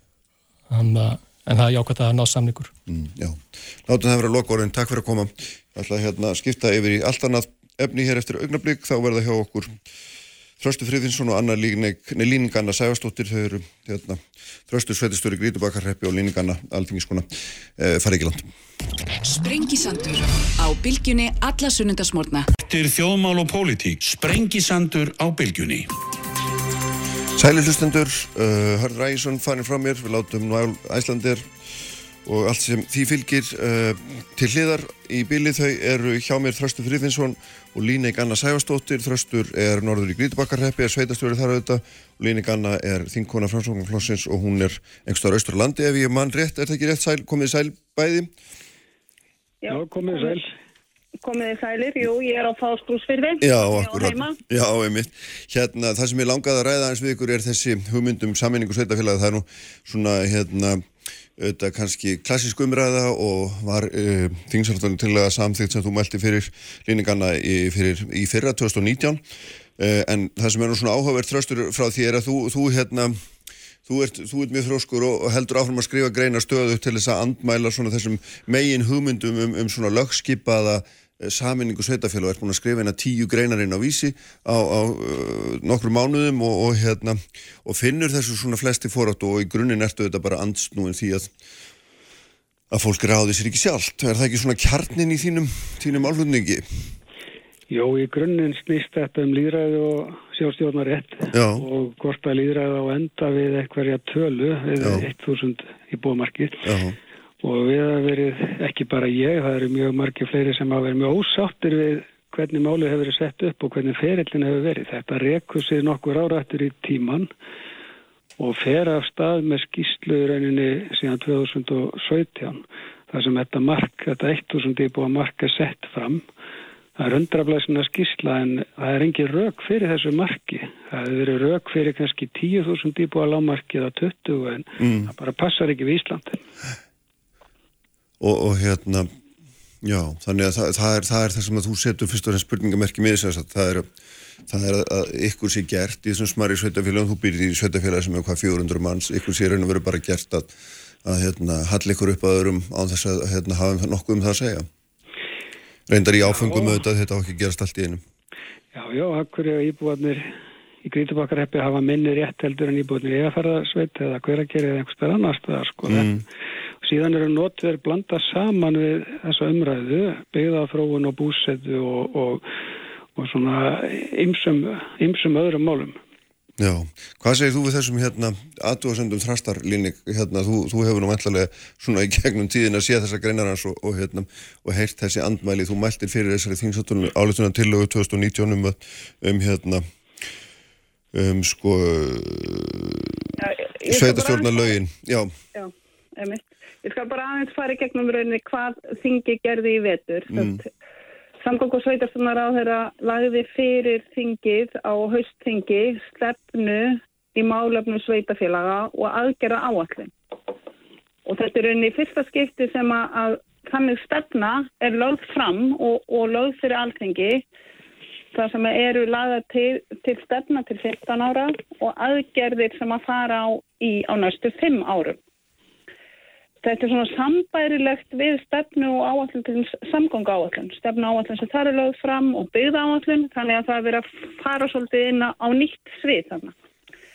En, en það er jákvæmt að ná samningur. Mm, Já, látum það vera lokkórun, takk fyrir að koma. Alltaf hérna skipta yfir í allt annað efni hér eftir augnablík þá verða hjá okkur Þröstu Friðinsson og Anna Líninganna Sæfastóttir, þau eru hérna, Þröstu Sveitistöri Grítubakarreppi og Líninganna Alþingiskona e, farið ekki land. Sprengisandur á bylgjunni alla sunnundasmórna. Þetta er þjóðmál og pólitík. Sprengisandur á bylgjunni. Sæli hlustendur, uh, Hörður Ægjesson farin frá mér, við látum nú æslandir og allt sem því fylgir uh, til hliðar í bíli þau eru hjá mér Þröstur Friðinsson og Líneik Anna Sæfastóttir Þröstur er norður í Grítubakkarheppi er sveitastjóri þar auðvitað og Líneik Anna er þinkona framsóknarflossins og hún er einhverstaður austur landi ef ég mann rétt, er það ekki rétt sæl, komið sæl bæði? Já, komið sæl komið þið sælir, jú, ég er á fáskúsfyrði. Já, akkurat. Já, einmitt. Hérna, það sem ég langaði að ræða eins við ykkur er þessi hugmyndum sammenningu sveitafélagi. Það er nú svona, hérna, auðvitað kannski klassísk umræða og var uh, þingsaltan til að samþygt sem þú mælti fyrir líninganna í, í fyrra 2019. Uh, en það sem er nú svona áhugavert þröstur frá því er að þú, þú hérna, Þú ert, þú ert mjög þróskur og heldur áfram að skrifa greina stöðu til þess að andmæla svona þessum megin hugmyndum um, um svona lögskipaða Eh, saminningu sveitafélag og er búin að skrifa eina tíu greinarinn á vísi á, á uh, nokkru mánuðum og, og, hérna, og finnur þessu svona flesti fórátt og í grunninn ertu þetta bara andsnúin því að að fólk ráði sér ekki sjálft. Er það ekki svona kjarnin í þínum, þínum álflutningi? Jó, í grunninn snýst þetta um líðræði og sjálfstjórnarétt og hvort að líðræði á enda við eitthverja tölu við 1000 í bómarkið. Já og við hafa verið, ekki bara ég, það eru mjög margi fleiri sem hafa verið mjög ósáttir við hvernig málið hefur verið sett upp og hvernig ferillin hefur verið. Þetta rekur sér nokkur árættur í tíman og fer af stað með skýsluðuræninni síðan 2017 þar sem þetta mark, þetta 1000 íbúa mark er sett fram. Það er undrablæsina skýsla en það er engin rauk fyrir þessu marki. Það hefur verið rauk fyrir kannski 10.000 íbúa lágmarki eða 20 en mm. það bara passar ekki við Íslandin og, og hérna já, þannig að það, það, er, það er það sem að þú setur fyrst og fremst spurningamerki með þess að það er, það er að ykkur sé gert í þessum smari sveitafélagum, þú byrjir í sveitafélag sem er hvað 400 manns, ykkur sé raun og verið bara gert að, að hérna, hall ykkur upp að öðrum á þess að hérna, hafa nokkuð um það að segja. Reyndar í áfengum auðvitað þetta á ekki gerast allt í einum Já, já, akkur er íbúanir í Grítubakarheppi hafa minni rétt heldur en íbúanir í eðaferðarsveit eða hver að gera eða einhverstað annars það sko mm síðan eru notverð blanda saman við þessa umræðu, byggðafróun og búsetu og, og, og svona ymsum, öðrum málum. Já, hvað segir þú við þessum hérna aðdóðsendum þrastarlíni, hérna þú, þú hefur nú meðlega svona í gegnum tíðin að sé þessa greinarans og, og hérna og heyrt þessi andmæli, þú mæltir fyrir þessari þingsáttunum áleitunan tillögu 2019 um, um hérna um sko sveitastjórnar lögin, já. Já, emitt. Ég skal bara aðeins fara í gegnum rauninni hvað þingi gerði í vetur. Mm. Samgóð og sveitarstunar á þeirra lagði fyrir þingið á haustþingi stefnu í málefnu sveitafélaga og aðgerða áallin. Og þetta er rauninni fyrsta skipti sem að, að þannig stefna er lögð fram og, og lögð fyrir alltingi þar sem eru lagða til, til stefna til 15 ára og aðgerðir sem að fara á í á næstu 5 árum. Þetta er svona sambærilegt við stefnu og áallin til samgónga áallin. Stefnu áallin sem það er lögð fram og byggða áallin þannig að það er verið að fara svolítið inn á nýtt svið þannig.